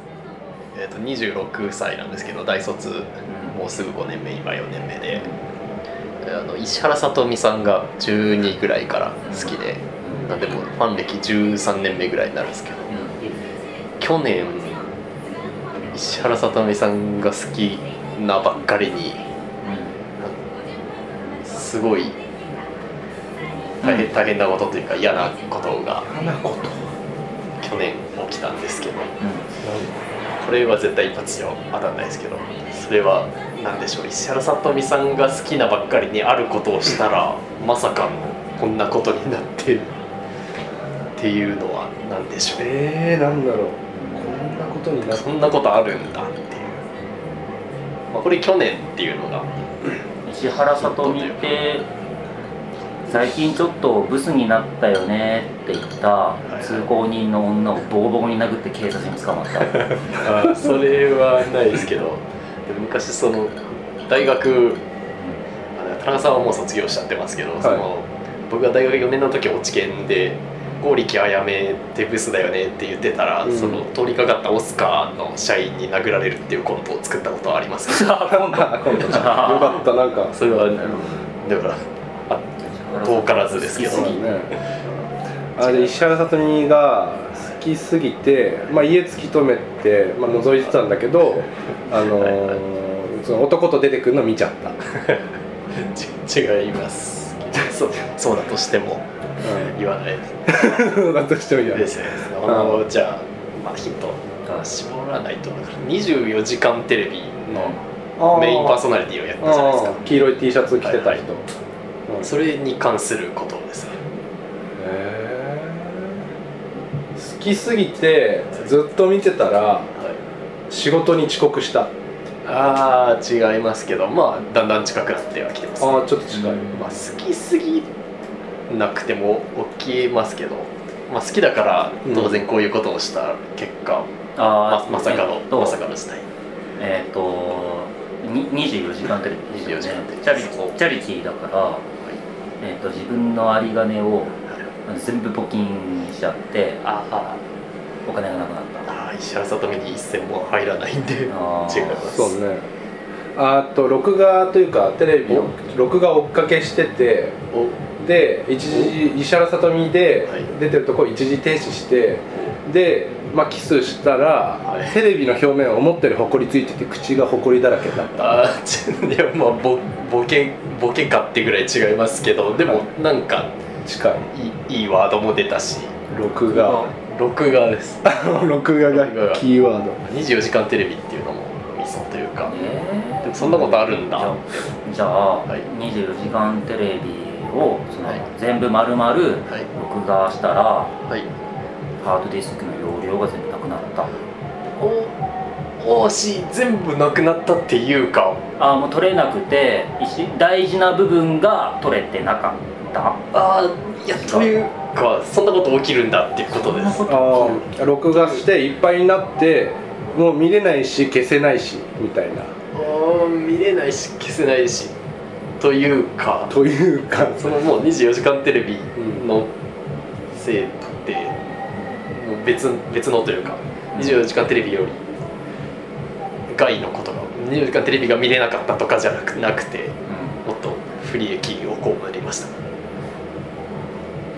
えー、と26歳なんですけど大卒もうすぐ5年目今4年目であの石原さとみさんが12ぐらいから好きでなんでもうファン歴13年目ぐらいになるんですけど去年石原さとみさんが好きなばっかりにすごい大変大変なことというか嫌なことがなこと、去年起きたんですけどこれは絶対一発よ当たんないですけどそれは何でしょう石原さとみさんが好きなばっかりにあることをしたらまさかのこんなことになってっていうのは何でしょうえー、なんだろうこんなことにな ってそんなことあるんだっていう、まあ、これ去年っていうのが石原さとみって最近ちょっとブスになったよねって言った通行人の女をボコボコに殴って警察に捕まった あそれはないですけどでも昔その大学あの田中さんはもう卒業しちゃってますけど、いその僕が大学4年の時落ち研で「剛力あやめってブスだよね」って言ってたら、うんその通りかかったオスカーの社員に殴られるっていうコントを作ったことはあります けどあ今度よかったなんかそれはだからあ遠からずですけどそうだねあれ石原さとみが好きすぎて、まあ、家突き止めて、まあ覗いてたんだけど、あのーその男と出てくるの見ちゃった、ち違い ますそうそうだとしても言わない うん、だとしてもいいやですね。あのじゃあ、まあ、ヒントあ絞らないとだから24時間テレビのメインパーソナリティをやったじゃないですあーか黄色い T シャツ着てた人、はいはいうんそれに関することですねへー好きすぎてずっと見てたら仕事に遅刻したああ違いますけどまあだんだん近くなってはきてます、ああちょっと近い、まあ、好きすぎなくても起きますけど、まあ、好きだから当然こういうことをした結果、あまーまさかの、えっとまさかの事態えっとに24時間テレビ24時間テレビチャリチャリティーだから、えっと自分の有り金を全部募金しちゃってああお金がなくなったああ石原さとみに一銭も入らないんで違いあまーすそうねあと録画というかテレビを録画追っかけしてておで一時石原さとみではい出てるとこ一時停止してで、まあ、キスしたらはいテレビの表面を思ったよりほこりついてて口がほこりだらけだったあーち いやまあボボケボケかってぐらい違いますけどでもなんか近いいいいいワードも出たし録画録画です 録画録画ががキーワード24時間テレビっていうのもミソというかえでもそんなことあるんだはーじゃあ、はい24時間テレビをそのはい全部丸々録い画したらはいハードディスクの容量が全部なくなったおおし全部なくなったっていうかあーもう取れなくて一大事な部分が取れてなかったああいやというかそんなこと起きるんだっていうこと ですあー録画していっぱいになってもう見れないし消せないしみたいなおー見れないし消せないしというかというかそのもう24時間テレビのせいでもう別別のというか24時間テレビより外のことが24時間テレビが見れなかったとかじゃなくなくてうんもっと不利益を被りました